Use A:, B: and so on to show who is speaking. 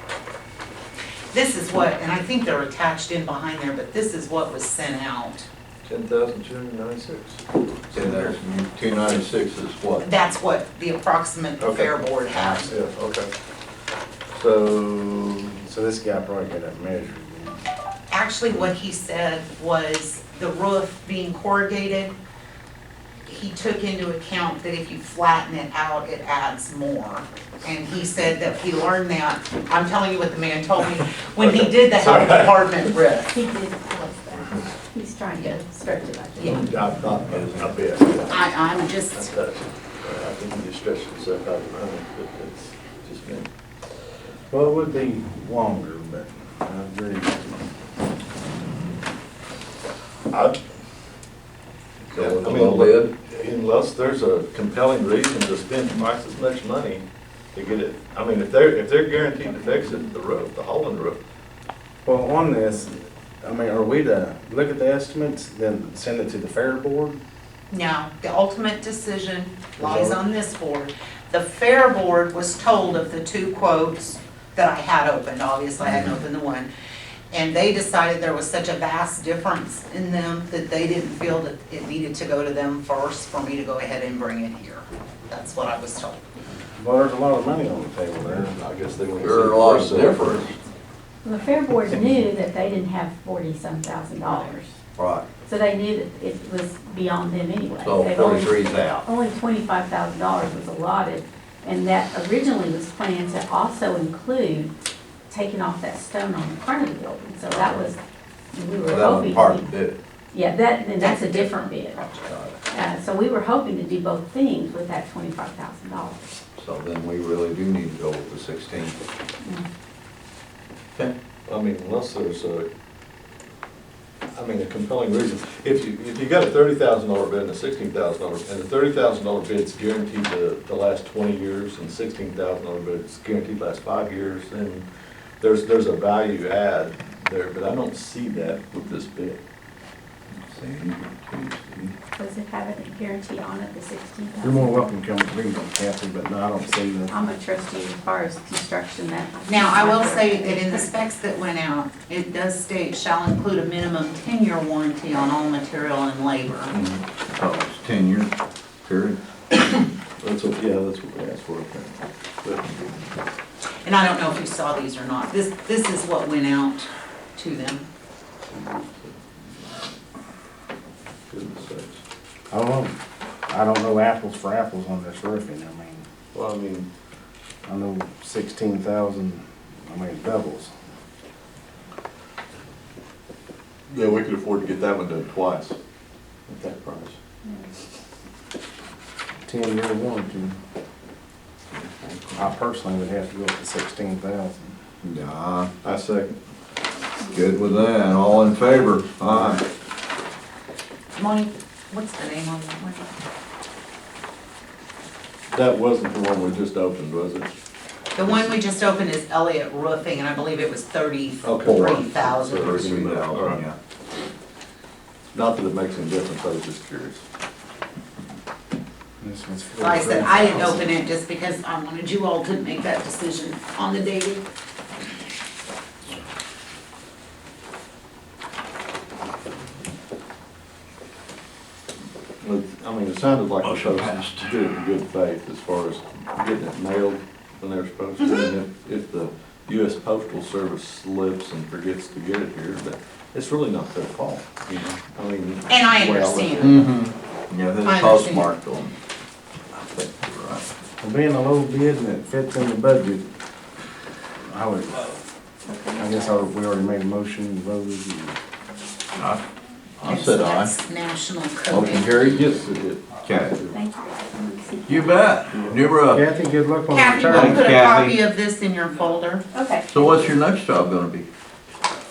A: This is what, and I think they're attached in behind there, but this is what was sent out.
B: Ten thousand two hundred ninety-six.
C: So there's two ninety-six is what?
A: That's what the approximate the Fair
B: Okay.
A: Board has.
B: Yeah, okay. So,
D: So this guy probably got that measured. man.
A: Actually, what he said was the roof being corrugated, he took into account that if you flatten it out, it adds more. And he said that he learned that, I'm telling you what the man told me, when he did the health department roof.
E: He did close that. He's trying to stretch it, I
A: Yeah.
E: think.
B: I'm not, not bad.
A: I, I'm
B: I
A: just,
B: uh, think you stretched yourself out, I think that it's just been.
D: Well, it would be longer, but I agree.
B: I
C: Yeah, I
B: Go with a
C: mean,
B: little
C: lid.
B: Unless there's a compelling reason to spend twice as much money to get it, I mean, if they're, if they're guaranteed to fix it, the roof, the hole in the roof,
D: Well, on this, I mean, are we to look at the estimates, then send it to the fair board?
A: no, the ultimate decision lies on this board. The Fair Board was told of the two quotes that I had opened, obviously I hadn't opened the one. And they decided there was such a vast difference in them that they didn't feel that it needed to go to them first for me to go ahead and bring it here. That's what I was told.
D: Well, there's a lot of money on the table there.
B: I guess they want to.
C: There are a lot of difference.
E: Well, the Fair Board knew that they didn't have forty-some thousand dollars,
C: Right,
E: so they knew that it was beyond them anyway.
C: so
E: They've only-
C: forty-three's out.
E: Only twenty-five thousand dollars was allotted, and that originally was planned to also include taking off that stone on the front of the building, so that was, we
C: So
E: were
C: that was
E: hoping.
C: part of it.
E: Yeah, that, then that's a different bid.
C: Got it.
E: Uh, so we were hoping to do both things with that twenty-five thousand dollars.
C: So then we really do need to go with the sixteen.
E: Mm-hmm.
B: I mean, unless there's a, I mean, a compelling reason. If you, if you got a thirty thousand dollar bid and a sixteen thousand dollar, and the thirty thousand dollar bid's guaranteed the, the last twenty years, and sixteen thousand dollar bid's guaranteed the last five years, then there's, there's a value add there, but I don't see that with this bid.
E: Does it have a guarantee on it, the sixteen thousand?
D: You're more welcome to come read them, Kathy, but no, I don't see the,
E: I'm a trustee as far as construction that.
A: Now, I will say that in the specs that went out, it does state shall include a minimum ten-year warranty on all material and labor.
C: So it's ten years, Oh, period.
B: That's what, yeah, that's what we asked for.
A: And I don't know if you saw these or not. This, this is what went out to them.
B: Goodness sakes.
D: I don't know. I don't know apples for apples on this roofing, I mean,
B: Well, I mean,
D: I know sixteen thousand, I mean, it doubles.
B: yeah, we could afford to get that one done twice at that price.
D: Ten-year warranty. I personally would have to go up to sixteen thousand.
C: Nah,
B: I second.
C: good with that, all in favor? Aye.
A: Moni, what's the name on that one?
B: That wasn't the one we just opened, was it?
A: The one we just opened is Elliott Roofing, and I believe it was thirty-three
B: Okay.
A: thousand.
C: Thirty-three thousand, yeah.
B: Not that it makes any difference, I was just curious.
D: This one's.
A: Like I said,
D: 43,000.
A: I didn't open it just because I wanted you all to make that decision on the day. we-
B: But, I mean, it sounded like the
C: Motion
B: folks
C: passed.
B: did it in good faith as far as getting it mailed when they were supposed to. And if, if the US Postal Service slips and forgets to get it here, that, it's really not their fault, you know? I mean.
A: And I
B: well,
A: understand.
C: Mm-hmm. Yeah,
A: I
C: this
A: understand.
C: postmarked on. I think you're right.
D: Well, Being a low bid and it fits in the budget, I would, I guess I, we already made a motion, voted, and
C: I- I
A: That's-
C: said aye.
A: that's National
C: Motion
A: Code.
C: carried.
B: Yes, it did.
C: Okay.
E: Thank you.
C: You bet. New up.
D: Kathy, good luck on the
A: Kathy, I'll
D: return.
A: put a
C: Kathy.
A: copy of this in your folder.
E: Okay.
C: So what's your next job gonna be?